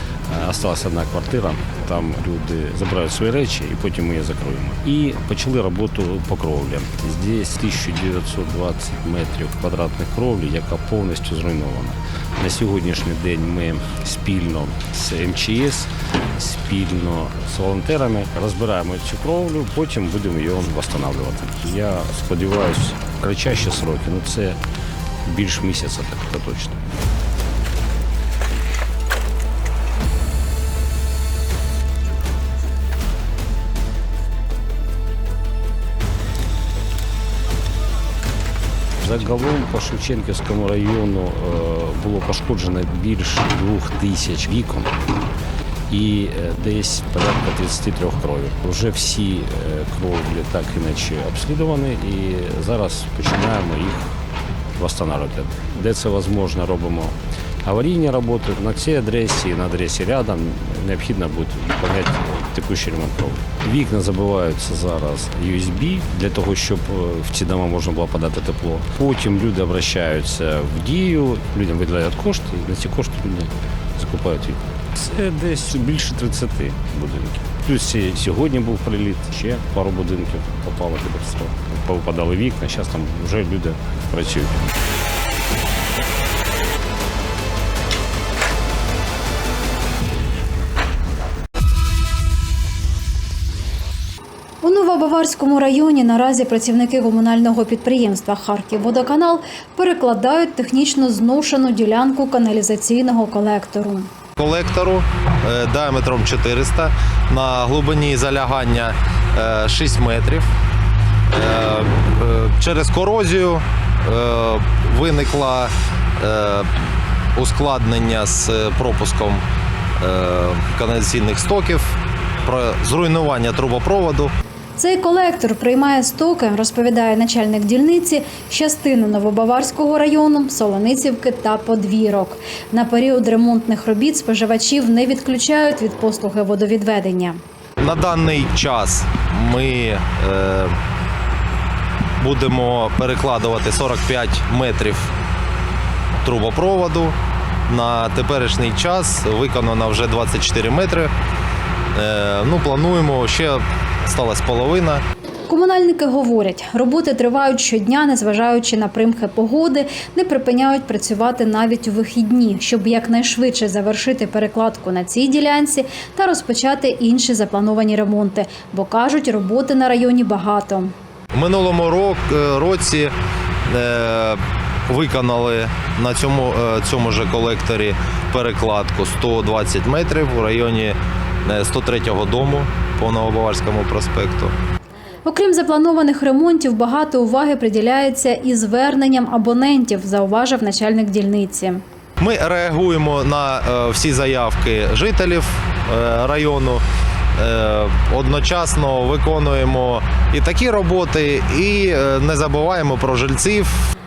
Е, Осталась одна квартира, там люди забирають свої речі і потім ми її закриємо. І почали роботу по кровлі. Здесь 1920 метрів квадратних кровлі, яка повністю зруйнована. На сьогоднішній день ми спільно з МЧС, спільно з волонтерами розбираємо цю кровлю, потім будемо її встановлювати. Я сподіваюся, кратчайші сроки, ну це більш місяця, так то точно. Загалом по Шевченківському району е, було пошкоджено більше двох тисяч вікон і е, десь порядка 33 кровів. Вже всі е, кровлі так іначе обслідувані і зараз починаємо їх встановлювати. Де це можливо, робимо аварійні роботи на цій адресі на адресі рядом необхідно буде виконати текущий ремонт кровлі. Вікна забиваються зараз USB для того, щоб е, в ці дома можна було подати тепло. Потім люди обращаються в дію, людям виділяють кошти, і на ці кошти люди закупають вікна. Це десь більше 30 будинків. Плюс і сьогодні був приліт, ще пару будинків попало під обстріл. Повипадали вікна, зараз там вже люди працюють. У Новобаварському районі наразі працівники комунального підприємства Харківводоканал перекладають технічно зношену ділянку каналізаційного колектору. Колектору е, діаметром 400 на глибині залягання е, 6 метрів. Е, е, Через корозію е, виникло е, ускладнення з пропуском е, каналізаційних стоків, зруйнування трубопроводу. Цей колектор приймає стоки, розповідає начальник дільниці, з частини Новобаварського району, Солоницівки та Подвірок. На період ремонтних робіт споживачів не відключають від послуги водовідведення. На даний час ми е, будемо перекладувати 45 метрів трубопроводу. На теперішній час виконано вже 24 метри. Е, ну, плануємо ще сталася половина. Комунальники говорять, роботи тривають щодня, незважаючи на примхи погоди, не припиняють працювати навіть у вихідні, щоб якнайшвидше завершити перекладку на цій ділянці та розпочати інші заплановані ремонти, бо кажуть, роботи на районі багато. В минулому е, році е, виконали на цьому, е, цьому же колекторі перекладку 120 метрів у районі е, 103-го дому по Новобаварському проспекту. Окрім запланованих ремонтів, багато уваги приділяється і зверненням абонентів, зауважив начальник дільниці. Ми реагуємо на е, всі заявки жителів е, району. Е, Одночасно виконуємо і такі роботи, і не забуваємо про жильців.